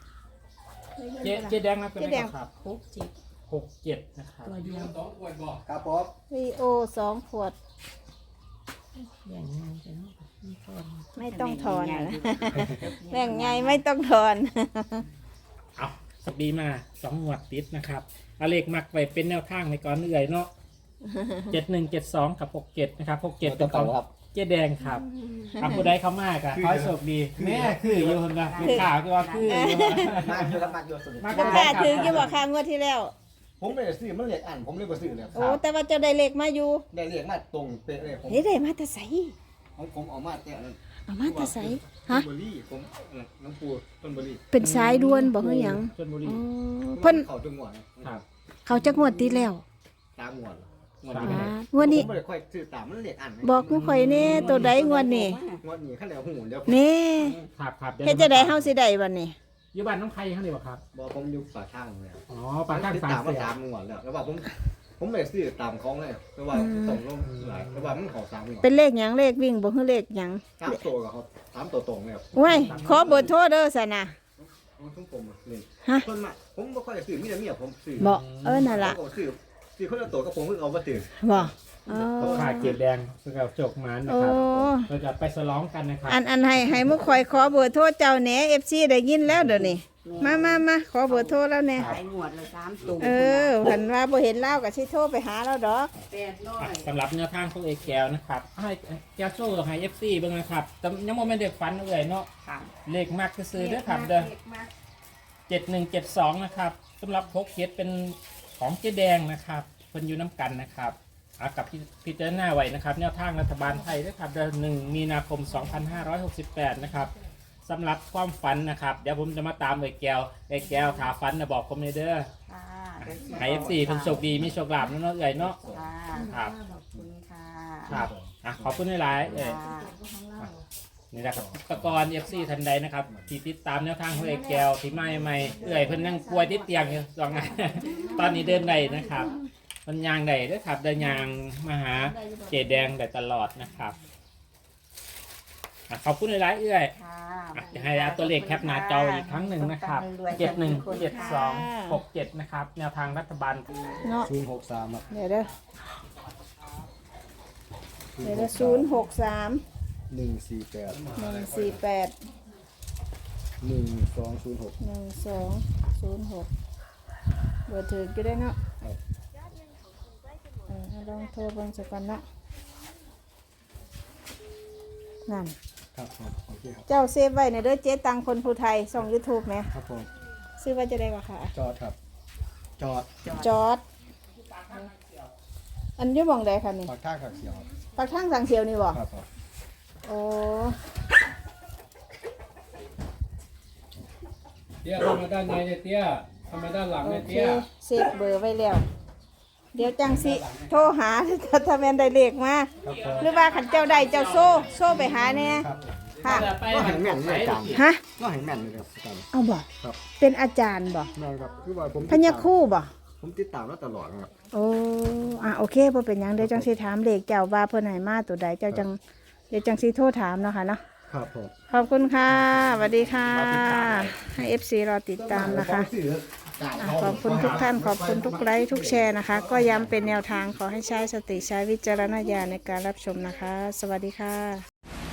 เจ๊เจ๊แดงนะเป็นไงครับหกเจ็ดหกเจ็ดนะครับตัวเดียวสองขวดบอกครับผมวีโอสองขวด อย่างนั้นจะเนาะมีคนไม่ต้องทอนอะนะแบ่งไงไม่ต้องทอนเอาสวัสดีมาสองงวดติดนะครับเอาเลขมักไปเป็นแนวทางในก่อนเอื่อยเนาะเจ็ดหนึ่งเจ็ดสองกับหกเจ็ดนะครับหกเจ็ดเป็นของ เจ๊แดงครับทำผู้ใดเข้ามากอะขอให้โชคดีแม่คืออยู่คนละคือข่าวก็ว่าคืออยู่มากอยู่ครับมากอยู่สุดมากคุณป้าถือกี่บอกค้างวดที่แล้ว ผมไม่ได้ซื้อมันเรียกอ่านผมเลยบ่ซื้อเลยคโอ้รับแต่ว่าเจ้าได้เลขมาอยู่ได้เรียกมาตรงเป๊ะเลยผมเฮ้ยได้มาแต่ใสของผมเอามาแต่นั้นเอามาแต่ใสต้ฮะนเบอร์รี่ผมเออน้องปูต้นเบอร์รี่เป็นสายด่วนบอกเฮ้ยหยังชลบุรีอ๋อเพิ่นเขาจังหวัดครับเขาจักงวดตีแล้วตามหมวด งวดตามนี้อ่างวดนี้ผมไม่ได้ค่อยซื้อตามมันเรียกอ่านบอกกูข่อยแน่ตัวใดงวดนี้งวดนี้ขั้นแล้วหูเดียวนี่ครับครับเฮ็ดจะได้เฮาสิได้บัดนี้ อยู่บ้านน้องใครเขาเลยบ่ครับ บอกผมอยู่ปากข้างเลยอ๋อปากข้างติดสามตามมาเสีย สามหมวดแล้วแล้วว่าผมผมไม่ได้ซื้อตามของเลยแต่ว่าส่งลงหลายแต่ว่ามันเขาสามหมวดเป็นเลขหยังเลขวิ่งบ่คือเลขหยังสามตัวกับเขาสามตัวตรงเลยครับว้ยขอเบอร์โทรเด้อซะนะ ของทุกผมนี่ฮะส่วนมากผมบ่ค่อยได้ซื้อมีแต่เมียผมซื้อบอกเออนั่นล่ะ ผมก็ซื้อ ซื้อคนละตัวก็ผมเพิ่งเอามาซื้อบ่อ๋อข่าเกียรแดงสกับจกหมันนะโอ้ ครับเราจะไปสล้องกันนะครับ อันอันให้ให้มุกข่อยขอเบอร์โทรเจ้าแหน่ FC ได้ยินแล้วเดี๋ยวนี้มามามาขอเบอร์โทรแล้วแหน่ ขายงวดละสามตัวเออเพิ่นว่าบ่เห็นเล่าก็สิโทรไปหาเราดอก แปดร้อยสำหรับแนวทางของเอแก้วนะครับให้แก้วโซ่ให้เอฟซีเบิ่งนะครับแต่ยังโมเมนเด็กฟันเลยเนาะค่ะเลขมากก็ซื้อเด้อครับเด้อเจ็ดหนึ่งเจ็ดสองนะครับสำหรับพกเก็ตเป็น ของเจ๊แดงนะครับเพิ่นอยู่น้ำกันนะครับเอากับพิพิจารณาไว้นะครับ แนวทางรัฐบาลไทยนะครับเดือนหนึ่งมีนาคม 2568 นะครับสำหรับความฝันนะครับ เดี๋ยวผมจะมาตามไอ้แก้วไอ้แก้วขาฝันนะบอกผมเลยเด้อค่ะให้เอฟซีเพิ่นโชคดีมีโชคลาภเนาะเอ่ยเนาะ ค่ะครับ ขอบคุณค่ะครับอะขอบคุณหลายๆเอ่ย ค่ะ นี่นะครับตะกอนเอฟซีทันใดนะครับที่ติดตามแนวทางของเอกแก้วที่ไม่ไม่เอื่อยเพิ่นนั่งป่วยติดเตียงอยู่สองงานตอนนี้เดินได้นะครับ มันยางได้เด้วยครับเดินยางมาหาเจแดงได้ตลอดนะครับอะขอบคุณหลายๆเอื่อยค่ะอะจะให้เอาตัวเลขแคปหน้าจออีกครั้งหนึ่งนะครับ เจ็ดหนึ่งเจ็ดสองหกเจ็ดนะครับ แนวทางรัฐบาล เนาะศูนย์หกสามครับเดี๋ยวเด้อเดี๋ยวเด้อศูนย์หกสาม หนึ่งสี่แปดหนึ่งสี่แปดหนึ่งสองศูนย์หกหนึ่งสองศูนย์หกเบอร์ถือก็ได้เนาะเออลองโทรเบิ่งสักก่อนเนาะนั่น ครับครับโอเคครับ เจ้าเซฟไว้ในเด้อเจ๊ตังคนภูไทยส่องยูทูบไหมครับผม ซื้อว่าจะได้ก่ะค่ะจอดครับ จอดจอด อันอยี่หมองใดคะนี่ปากท่าขักเสียวครับปักทางสังเสียวนี่บ่ครับครับ โอ้เตี้ยเข้ามาด้านในเนี่ยเตี้ยเข้ามาด้านหลังโอเนี่ยเคเตี้ยเซฟเบอร์ไว้แล้ว เดี๋ยวจังสิโทรหา ถ้าแม่นได้เลขมาครับผมหรือว่าขันเจ้าได้เจ้าโซ่โซ่ไปหาแน่ครับค่ะไปก็เห็นแม่นเลยอาจารย์ฮะก็เห็นแม่นเลยครับอาจารย์ เอาบ่ครับ เป็นอาจารย์บ่แม่นครับคือว่าผมพญาคู่บ่ผมติดตามแล้วตลอดครับ โอ้อะโอเคบ่เป็นหยังเดี๋ยวจังสิถามเลขเจ้าว่าเพิ่นให้มาตัวใดเจ้าจัง เดี๋ยวจังสิโทรถามเนาะค่ะเนาะครับผมขอบคุณค่ะสวัสดีค่ะ ให้ FC รอติดตามนะคะซื้อจ่ายอะขอบคุณทุกท่านขอบคุณทุกไลค์ทุกแชร์นะคะ ก็ย้ำเป็นแนวทางขอให้ใช้สติใช้วิจารณญาณในการรับชมนะคะ สวัสดีค่ะ